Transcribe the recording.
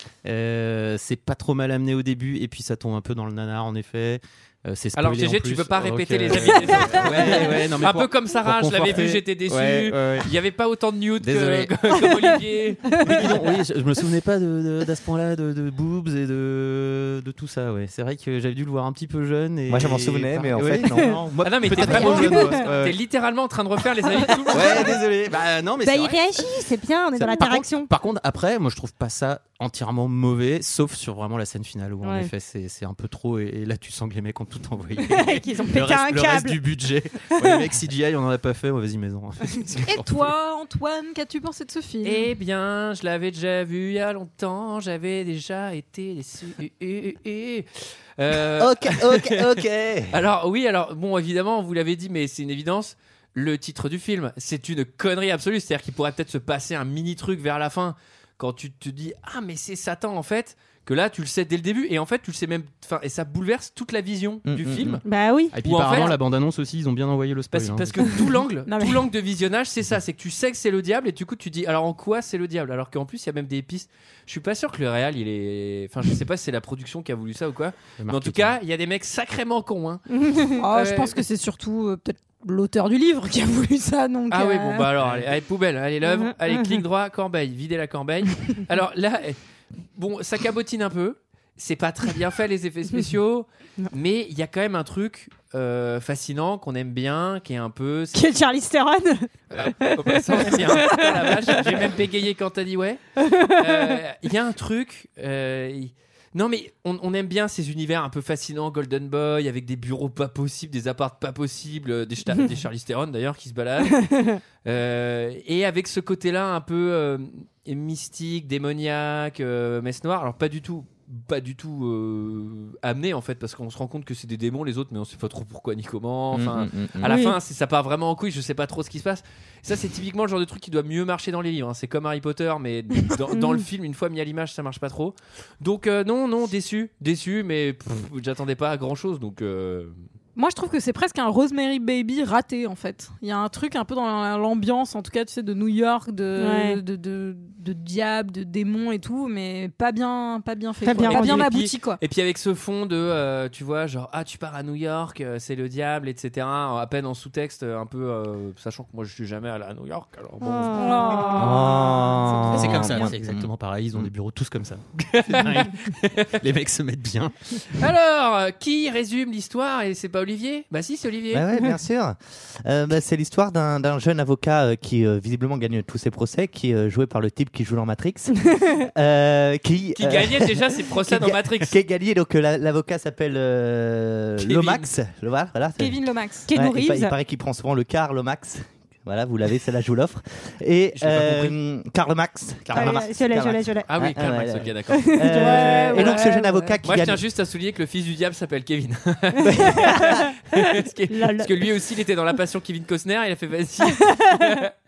Euh, c'est pas trop mal amené au début et puis ça tombe un peu dans le nanar en effet. Euh, c'est Alors, spoilé en GG, tu plus. peux pas Donc, répéter euh, les amis des autres. ouais, ouais, non, mais un pour- peu comme Sarah, pour je l'avais vu, conforter- j'étais déçu. Ouais, ouais, ouais. Il n'y avait pas autant de nudes que, Désolé. comme Olivier. Oui, dis donc, oui, je, je me souvenais pas de, de- d'à ce point-là de, de boobs et de, de tout ça. Ouais. C'est vrai que j'avais dû le voir un petit peu jeune. Et, Moi, je m'en souvenais, et- mais en ouais, fait, non. Moi, Ah non, mais t'es peut-être vraiment trop jeune, ouais, ouais. T'es littéralement en train de refaire les amis de tout le monde. Ouais, désolé. Bah non, mais Bah, c'est il vrai. réagit, c'est bien, on est Ça- dans par l'interaction. contre- Par, contre, après, moi, je trouve pas ça entièrement mauvais, sauf sur vraiment la scène finale où, en Ouais. effet, c'est c'est un peu trop. Et, et là, tu sens que les mecs ont tout envoyé. Qu'ils ont pété le reste, un le reste câble. du budget. Ouais, les mecs CGI, on en a pas fait. ouais, Vas-y, maison. Et toi, Antoine, qu'as-tu pensé de ce film Eh bien, je l'avais déjà vu il y a longtemps, j'avais déjà été déçu. Euh, euh, euh, euh. Ok, ok, ok. Alors, oui, alors, bon, évidemment, vous l'avez dit, mais c'est une évidence. Le titre du film, c'est une connerie absolue. C'est-à-dire qu'il pourrait peut-être se passer un mini truc vers la fin quand tu te dis Ah, mais c'est Satan en fait. Que là, tu le sais dès le début. Et en fait, tu le sais même. Enfin, et ça bouleverse toute la vision du film. Bah oui. Et puis, Ou en apparemment, fait- la bande-annonce aussi, ils ont bien envoyé le spoil. Parce, hein. parce que tout l'angle, tout l'angle de visionnage, c'est ça, c'est que tu sais que c'est le diable et du coup tu dis alors en quoi c'est le diable alors qu'en plus il y a même des pistes. Je suis pas sûr que le réal il est, enfin je sais pas si c'est la production qui a voulu ça ou quoi. Mais en tout cas il y a des mecs sacrément cons. Hein. Ah, Je Euh, pense que c'est surtout euh, peut-être l'auteur du livre qui a voulu ça. Donc, Ah oui euh, bon bah alors allez, allez, poubelle, allez l'œuvre, Mhm, allez mhm. clic droit corbeille, videz la corbeille. alors là eh, bon ça cabotine un peu, c'est pas très bien fait les effets spéciaux, mais il y a quand même un truc. euh, fascinant qu'on aime bien qui est un peu Qui est Charlie Theron Au passant, c'est bien. Putain, la vache, J'ai même bégayé quand t'as dit ouais. Euh, Il y a un truc. euh, y- Non, mais on, on aime bien ces univers un peu fascinants, Golden Boy, avec des bureaux pas possibles, des appartes pas possibles, euh, des, Chta- des Charlize Theron d'ailleurs qui se baladent. Euh, et avec ce côté-là un peu euh, mystique, démoniaque, euh, messe noire. Alors, pas du tout pas du tout euh, amené en fait parce qu'on se rend compte que c'est des démons les autres mais on sait pas trop pourquoi ni comment enfin Mm, mm, mm, mm. à la Oui. fin c'est- ça part vraiment en couille je sais pas trop ce qui se passe ça c'est typiquement le genre de truc qui doit mieux marcher dans les livres hein. c'est comme Harry Potter mais dans, dans le film une fois mis à l'image ça marche pas trop donc euh, non non déçu déçu mais pff, j'attendais pas à grand chose donc euh, Moi, je trouve que c'est presque un Rosemary Baby raté, en fait. Il y a un truc un peu dans l'ambiance, en tout cas, tu sais, de New York, de, Ouais. de, de, de diable, de démons et tout, mais pas bien, pas bien fait. quoi. Et Pas puis- bien, et puis- abouti, quoi. Et puis avec ce fond de, euh, tu vois, genre, ah, tu pars à New York, euh, c'est le diable, etc. À peine en sous-texte, euh, un peu, euh, sachant que moi je suis jamais allé à New York, alors bon. Ah. Oh. Ah, C'est comme ça, Bien. mm. c'est exactement pareil. Ils ont des bureaux tous comme ça. C'est dingue. les mecs se mettent bien. Alors, euh, qui résume l'histoire Et c'est pas Olivier Bah si, c'est Olivier. Bah ouais, bien sûr. Euh, bah, c'est l'histoire d'un d'un jeune avocat euh, qui euh, visiblement gagne tous ses procès, qui est joué par le type qui joue dans Matrix, euh, qui, Qui euh, gagnait déjà ses procès qui dans ga- Matrix. Qui est gagné donc euh, la- l'avocat s'appelle euh, Kevin. Lomax. Le- Voilà, voilà, c'est- Kevin Lomax. Ouais, il, pa- il paraît qu'il prend souvent le car Lomax. Voilà, vous l'avez, celle-là je vous l'offre. Et euh, Je l'ai pas Karl Max. Karl Ah oui, Marx. je l'ai, je l'ai, je l'ai. Ah oui, Karl Marx, ok, d'accord. Euh, Ouais, et donc ce ouais, jeune ouais. avocat qui Moi, je gagne. tiens juste à souligner que le fils du diable s'appelle Kevin. parce, que, parce que lui aussi, il était dans la passion Kevin Costner, il a fait vas-y.